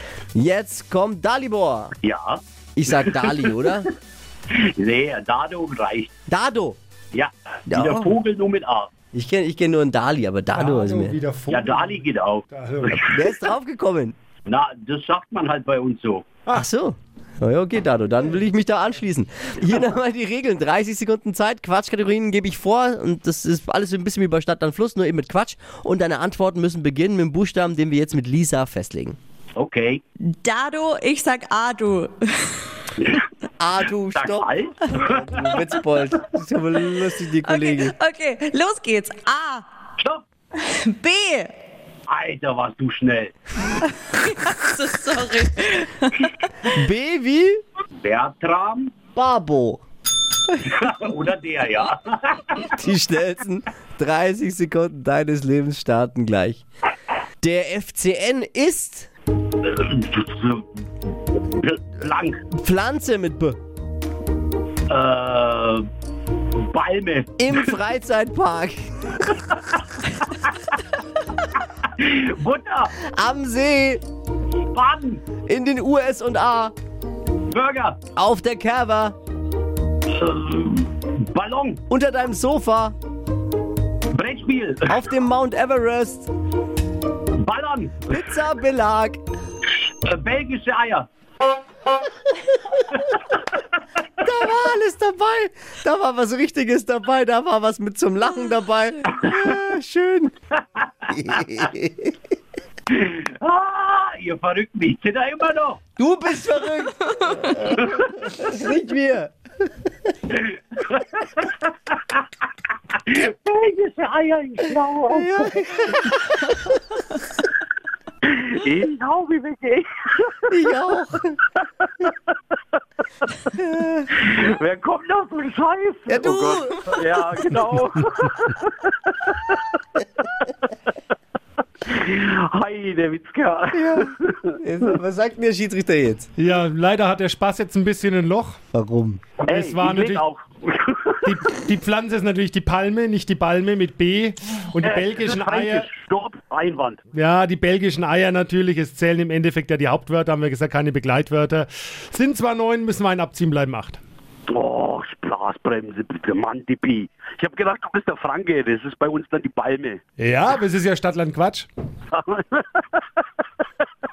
Jetzt kommt Dalibor. Ja. Ich sag Dali, oder? Nee, Dado reicht. Dado. Ja. Ja. ja. Der Vogel nur mit A. Ich kenne ich kenn nur einen Dali, aber Dado ist Also Ah, mir. wieder vor. Ja, Dali geht auch. Also, Wer ist draufgekommen? Na, das sagt man halt bei uns so. Ach so. Na ja, Okay, Dado, dann will ich mich da anschließen. Hier nochmal die Regeln. 30 Sekunden Zeit, Quatschkategorien gebe ich vor und das ist alles so ein bisschen wie bei Stadt, dann Fluss, nur eben mit Quatsch. Und deine Antworten müssen beginnen mit dem Buchstaben, den wir jetzt mit Lisa festlegen. Okay. Dado, ich sag Ado. Ah, du Sag Stopp. mal. Du Witzbold. Das ist aber lustig, die Kollegen. Okay, okay, los geht's. A, Stopp. B. Alter, warst du schnell. So, Sorry. B wie Bertram Babo. oder der, ja. Die schnellsten 30 Sekunden deines Lebens starten gleich. Der FCN ist Lang. Pflanze mit B. Äh, Balme. Im Freizeitpark. Butter. Am See. Baden. In den US und A. Burger. Auf der Cover. Äh, Ballon. Unter deinem Sofa. Brettspiel. Auf dem Mount Everest. Ballern. Pizzabelag. Äh, belgische Eier. Da war alles dabei. Da war was Richtiges dabei. Da war was mit zum Lachen dabei. Ja, schön. Ah, ihr verrückt mich. Sind da immer noch. Du bist verrückt. Nicht wir. Belgische Eier, ich glaube. Ja. Ich glaube wirklich. Ich auch. Wer kommt auf so einen Scheiß? Oh Ja, du. Ja, genau. Hi, der Witzka. Was sagt mir der Schiedsrichter jetzt? ja, leider hat der Spaß jetzt ein bisschen ein Loch. Warum? es war ich leg natürlich- Auch. Die, die Pflanze ist natürlich die Palme, nicht die Balme mit B. Und die belgischen Eier. Stopp, Einwand. Ja, die belgischen Eier natürlich. Es zählen im Endeffekt ja die Hauptwörter, haben wir gesagt, keine Begleitwörter. Sind zwar neun, müssen wir einen abziehen, bleiben acht. Oh, Blasbremse, bitte, Mann, Dippi. Ich habe gedacht, du bist der Franke. Das ist bei uns dann die Balme. Ja, aber es ist ja Stadtland Quatsch.